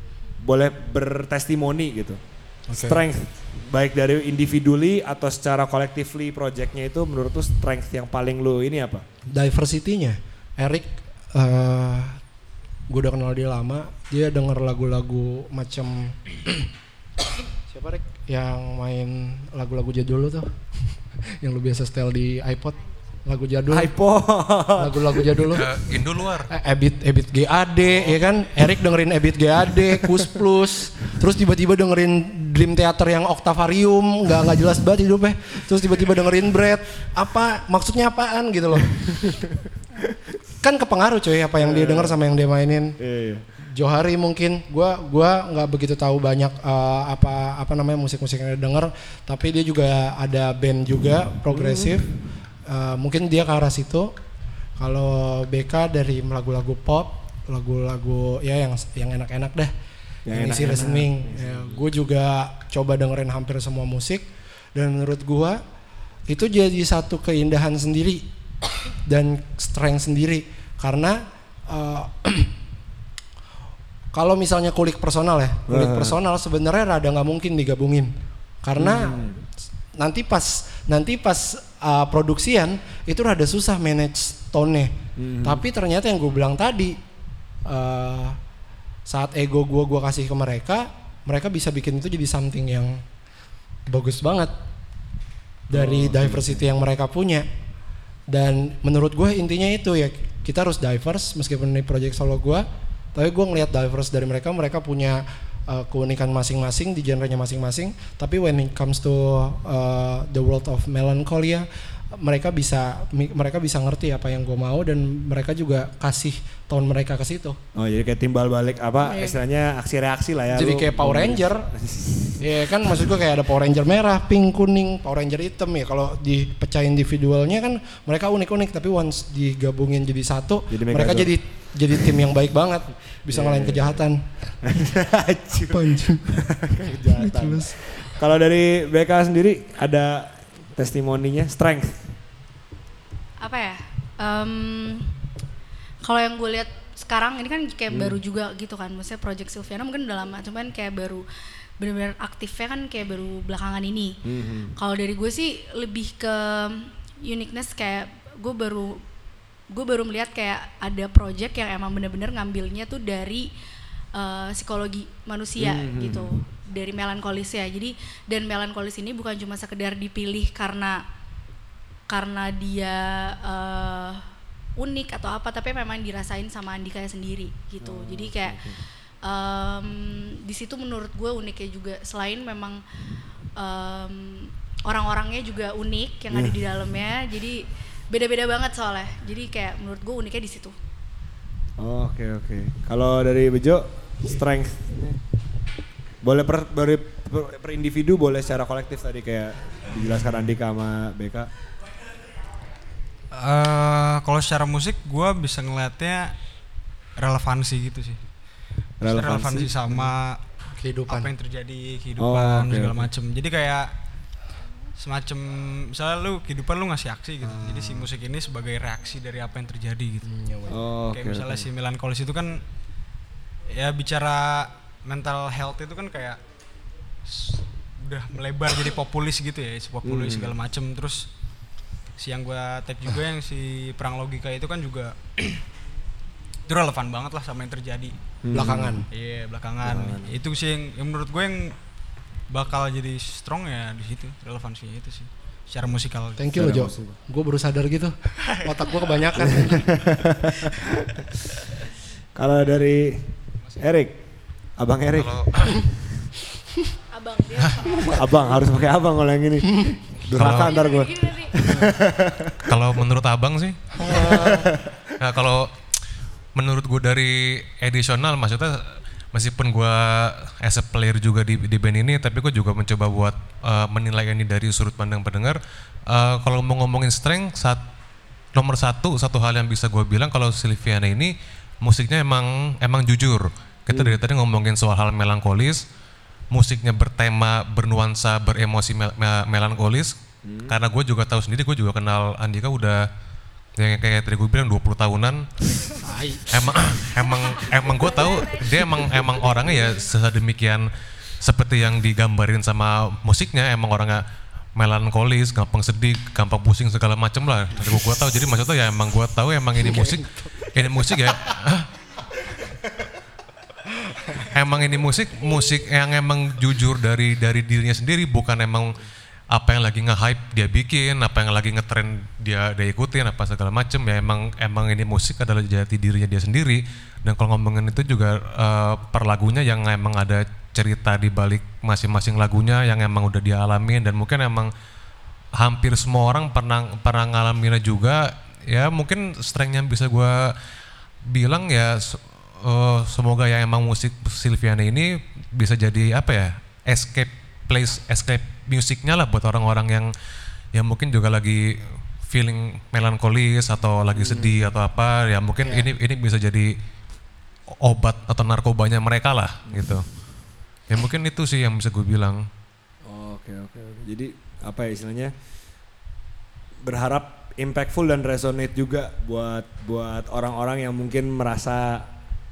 boleh bertestimoni gitu. Oke. Strength baik dari individually atau secara collectively projectnya itu menurut lu strength yang paling lu ini apa? diversity-nya Eric eh gue udah kenal dia lama dia denger lagu-lagu macam siapa Rick yang main lagu-lagu jadul lu tuh yang lu biasa setel di iPod lagu jadul. iPod. lagu-lagu jadul lu. Eh, Indo luar. Eh, Ebit Ebit GAD ya kan? Erik dengerin Ebit GAD Kus Plus. Terus tiba-tiba dengerin Dream Theater yang Octavarium. Nggak nggak jelas banget hidupnya. Terus tiba-tiba dengerin Brad. Apa? Maksudnya apaan? Gitu loh. Kan kepengaruh coy apa yang dia denger sama yang dia mainin. Iya, iya. Johari mungkin. Gua gua nggak begitu tahu banyak eh, apa apa namanya musik-musik yang dia denger. Tapi dia juga ada band juga progresif Eh, mungkin dia ke arah situ. Kalau BK dari lagu-lagu pop lagu-lagu ya yang yang enak-enak dah Yang yang, isi enak-enak. listening. ya, gue juga coba dengerin hampir semua musik. Dan menurut gua itu jadi satu keindahan sendiri dan strength sendiri. Karena eh, kalau misalnya kulik personal ya kulik personal sebenarnya rada nggak mungkin digabungin. Karena nanti pas nanti pas uh, produksian itu rada susah manage tone-nya. Tapi ternyata yang gue bilang tadi uh, saat ego gue gue kasih ke mereka mereka bisa bikin itu jadi something yang bagus banget dari diversity yang mereka punya. Dan menurut gue intinya itu ya kita harus diverse meskipun ini project solo gue tapi gue ngelihat diverse dari mereka mereka punya uh, keunikan masing-masing di genrenya masing-masing. Tapi when it comes to uh, the world of melancholia mereka bisa mereka bisa ngerti apa yang gue mau dan mereka juga kasih tone mereka ke situ Oh jadi kayak timbal balik apa Iya. istilahnya aksi reaksi lah ya. jadi Lu kayak Power Ranger ya kan maksud gue kayak ada Power Ranger merah pink kuning Power Ranger hitam ya kalau dipecahin individualnya kan mereka unik-unik tapi once digabungin jadi satu Jadi mereka Megazord. jadi jadi tim yang baik banget bisa ngalahin kejahatan Anjir. Kejahatan. Kalau dari BK sendiri ada testimoninya strength. apa ya? Em, kalau yang gue lihat sekarang ini kan kayak baru juga gitu kan. Maksudnya project Silviana mungkin udah lama cuman kayak baru benar-benar aktifnya kan kayak baru belakangan ini. Kalau dari gue sih lebih ke uniqueness kayak gue baru gue baru melihat kayak ada project yang emang bener-bener ngambilnya tuh dari eh, psikologi manusia gitu dari melankolis ya. Jadi dan melankolis ini bukan cuma sekedar dipilih karena karena dia eh, unik atau apa tapi memang dirasain sama Andika sendiri gitu. Jadi kayak em, di situ menurut gue uniknya juga selain memang em, orang-orangnya juga unik yang ada di dalamnya jadi beda-beda banget soalnya. Jadi kayak menurut gue uniknya di situ Oke oke. Kalau dari Bejo strength. Boleh per, boleh per, per individu boleh secara kolektif tadi kayak dijelaskan Andika sama BK. Eh, kalau secara musik gue bisa ngelihatnya relevansi gitu sih. Relevansi. Relevansi sama kehidupan apa yang terjadi Oh, kehidupan oke, segala oke. macem. Jadi kayak semacam misalnya lu kehidupan lu ngasih aksi gitu. Jadi si musik ini sebagai reaksi dari apa yang terjadi gitu. Oh, kayak oke, misalnya oke. si melankolis itu kan ya bicara mental health itu kan kayak udah melebar jadi populis gitu ya, populis Hmm. segala macem terus si yang gua tag juga yang si perang logika itu kan juga itu relevan banget lah sama yang terjadi. belakangan Iya belakangan. Itu sih yang, yang menurut gue yang bakal jadi strong ya di situ relevansinya itu sih secara musikal. thank you loh Jo. gue baru sadar gitu. Otak gue kebanyakan. Kalau dari Erik, Abang Erik, Kalau abang dia. Abang harus pakai abang kalau yang ini. Durhaka ntar gue. Kalau menurut abang sih, nah, kalau menurut gue dari edisional maksudnya meskipun gue as a player juga di, di band ini, tapi gue juga mencoba buat uh, menilai ini dari sudut pandang pendengar. Uh, kalau mau ngomongin strength, saat nomor satu satu hal yang bisa gue bilang kalau Silviana ini musiknya emang emang jujur. Kita dari tadi ngomongin soal hal melankolis, musiknya bertema, bernuansa, beremosi mel mel melankolis. Karena gue juga tahu sendiri, gue juga kenal Andika udah yang kayak tadi gue bilang 20 tahunan. emang emang emang gue tahu dia emang emang orangnya ya sedemikian seperti yang digambarin sama musiknya emang orangnya melankolis, gampang sedih, gampang pusing segala macem lah. Dari gue tahu jadi maksudnya ya emang gue tahu emang ini musik ini musik ya. emang ini musik musik yang emang jujur dari dari dirinya sendiri bukan emang apa yang lagi nge-hype dia bikin, apa yang lagi ngetren dia dia ikutin, apa segala macem ya emang emang ini musik adalah jati dirinya dia sendiri. Dan kalau ngomongin itu juga eh, per lagunya yang emang ada cerita di balik masing-masing lagunya yang emang udah dia alamin. Dan mungkin emang hampir semua orang pernah pernah ngalaminnya juga. Ya mungkin strength yang bisa gue bilang ya eh, semoga ya emang musik Silviana ini bisa jadi apa ya escape place escape musiknya lah buat orang-orang yang yang mungkin juga lagi feeling melankolis atau lagi sedih atau apa ya mungkin ini ini bisa jadi obat atau narkobanya mereka lah gitu ya mungkin itu sih yang bisa gue bilang Oke oke oke. Jadi apa ya istilahnya berharap impactful dan resonate juga buat buat orang-orang yang mungkin merasa